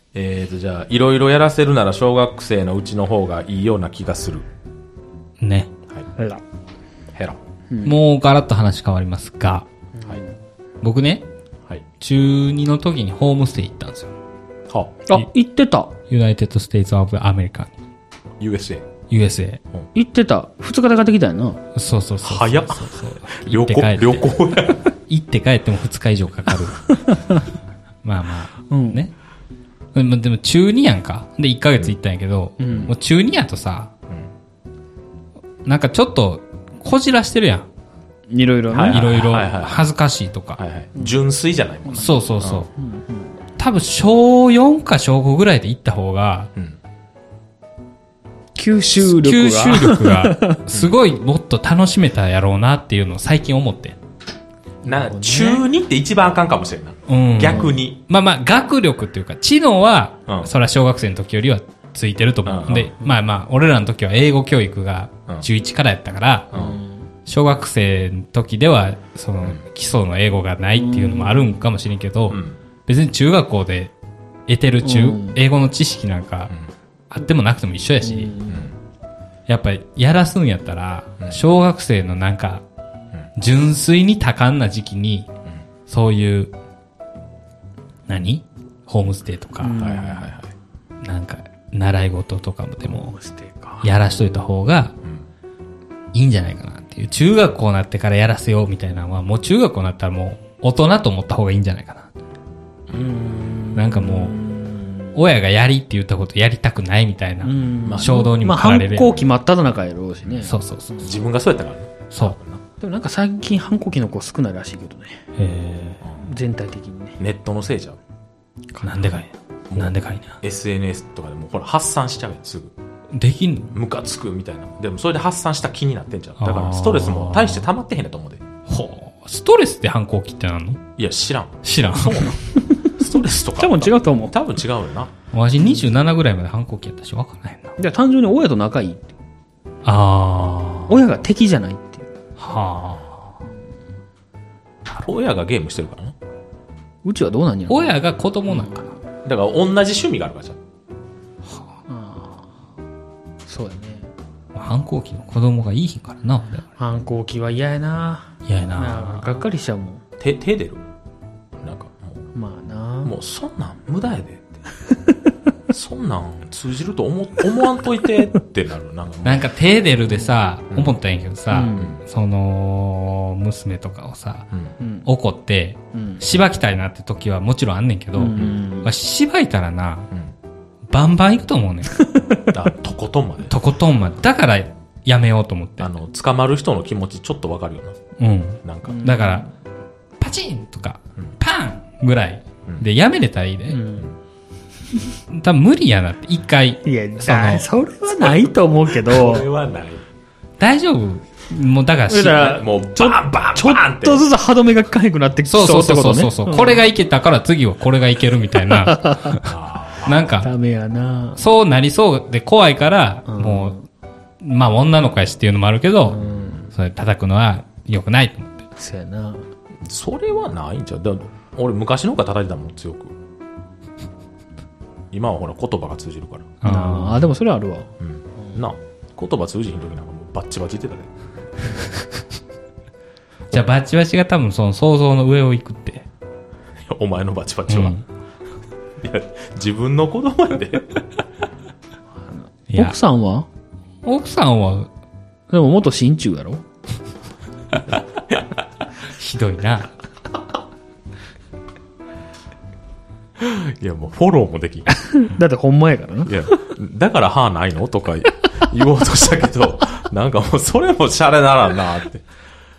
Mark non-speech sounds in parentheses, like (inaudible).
えーと、じゃあ、いろいろやらせるなら小学生のうちの方がいいような気がする。ねあらヘラ。もうガラッと話変わりますがはい。僕ねはい。中2の時にホームステイ行ったんですよはあ、言ってた。ユナイテッド・ステイツ・オブ・アメリカ USA。 USA 言ってた。二日で帰ってきたよな。そうそうそうそう早っそうそう旅行って帰行、って旅行 (laughs) や。行って帰っても2日以上か (laughs) かるまあまあ、ねでもでも中2やんかで1ヶ月行ったんやけど、もう中2やとさ、なんかちょっとこじらしてるやんいろいろね。はいいろいろはいはい恥ずかしいとか、はいはい。純粋じゃないもんな。そうそうそう、多分小4か小5ぐらいで行った方がうん。吸収吸力が。収力がすごいもっと楽しめたやろうなっていうのを最近思ってな中二って一番あかんかもしれんな、うん逆にまあまあ、学力っていうか、知能は、うんそれは小学生の時よりはついてると思う。うんうんで、まあまあ、俺らの時は英語教育がうん中1からやったから、うん小学生の時では、その、基礎の英語がないっていうのもあるんかもしれんけど、ん別に中学校で得てる中、うん英語の知識なんか、あってもなくても一緒やし、やっぱりやらすんやったら、小学生のなんか、純粋に多感な時期に、そういう、何ホームステイとか、はいはいはいはいなんか、習い事とかもでも、ステーかやらしといた方が、いいんじゃないかなっていう。中学校になってからやらせようみたいなのは、もう中学校になったらもう、大人と思った方がいいんじゃないかな。なんかもう、親がやりって言ったことやりたくないみたいな、衝動にまもあ、駆られる反やん。抗期真っ只中やろうしね。そうそうそう。自分がそうやったからねそう。でもなんか最近反抗期の子少ないらしいけどね。へ全体的にね。ネットのせいじゃんえ。なんでかいな。なんでかいな。 SNS とかでもうほら発散しちゃうよすぐできんのムカつくみたいなでもそれで発散した気になってんじゃんだかあーらストレスも大して溜まってへんだと思うでほう。ストレスって反抗期ってなんのいや知らん知らん。ストレスとか多分違うと思う。多分違うよなわし27ぐらいまで反抗期やったし、わからへんな。じゃあ単純に親と仲いいって。あ親が敵じゃないっていう。ー。はあ。親がゲームしてるからなうちはどうなんやろ親が子供なんかな。だから同じ趣味があるからじゃんそうやね。反抗期の子供がいいひんからな。俺反抗期は嫌やな。嫌やなな。んかがっかりしちゃうもん。手手出るなんかもまあうな。もうそんなん無駄やでって (laughs) そんなん通じると思思わんといてってなるなんかもうなんか手出るでさ、思ったんやけどさ、うんその、娘とかをさ、うんうん。怒って、うん。しばきたいなって時はもちろんあんねんけど、うんわししばいたらな、うんバンバン行くと思うねん。だからとことんまでとことんまで。だから、やめようと思ってあ。の捕まる人の気持ちちょっとわかるようん。ななんかだから、パチンとか、パンぐらいでやめれたらいいね。多分無理やなって、一回。いや、そのだそれはないと思う (laughs) けこど、れはない大丈夫もうだからしだからもうバンバンちょバンっってとずつ歯止めがかゆくなってきそうそうそうそうってそこうとそう、ねこれがいけたから次はこれがいけるみたい (laughs) な。なんか、ダメやな。そうなりそうで怖いから、もう、まあ女の子やしっていうのもあるけど、それ叩くのは良くないと思って。そうやな。それはないんちゃうだ俺昔の方が叩いてたもん強く今はほら言葉が通じるから、あああ、でもそれはあるわ。うん、なあ言葉通じひん時なんかもうバッチバチ言ってたで (laughs) ーじゃあバチバチが多分その想像の上を行くって。いやお前のバチバチうは、んいや自分の子供やでいや奥、さんは奥さんはでも元新中やろひどいな。いやもうフォローもできんいだってほんまやからな。やだから歯ないのとか言おうとしたけどなんかもうそれもシャレならんなって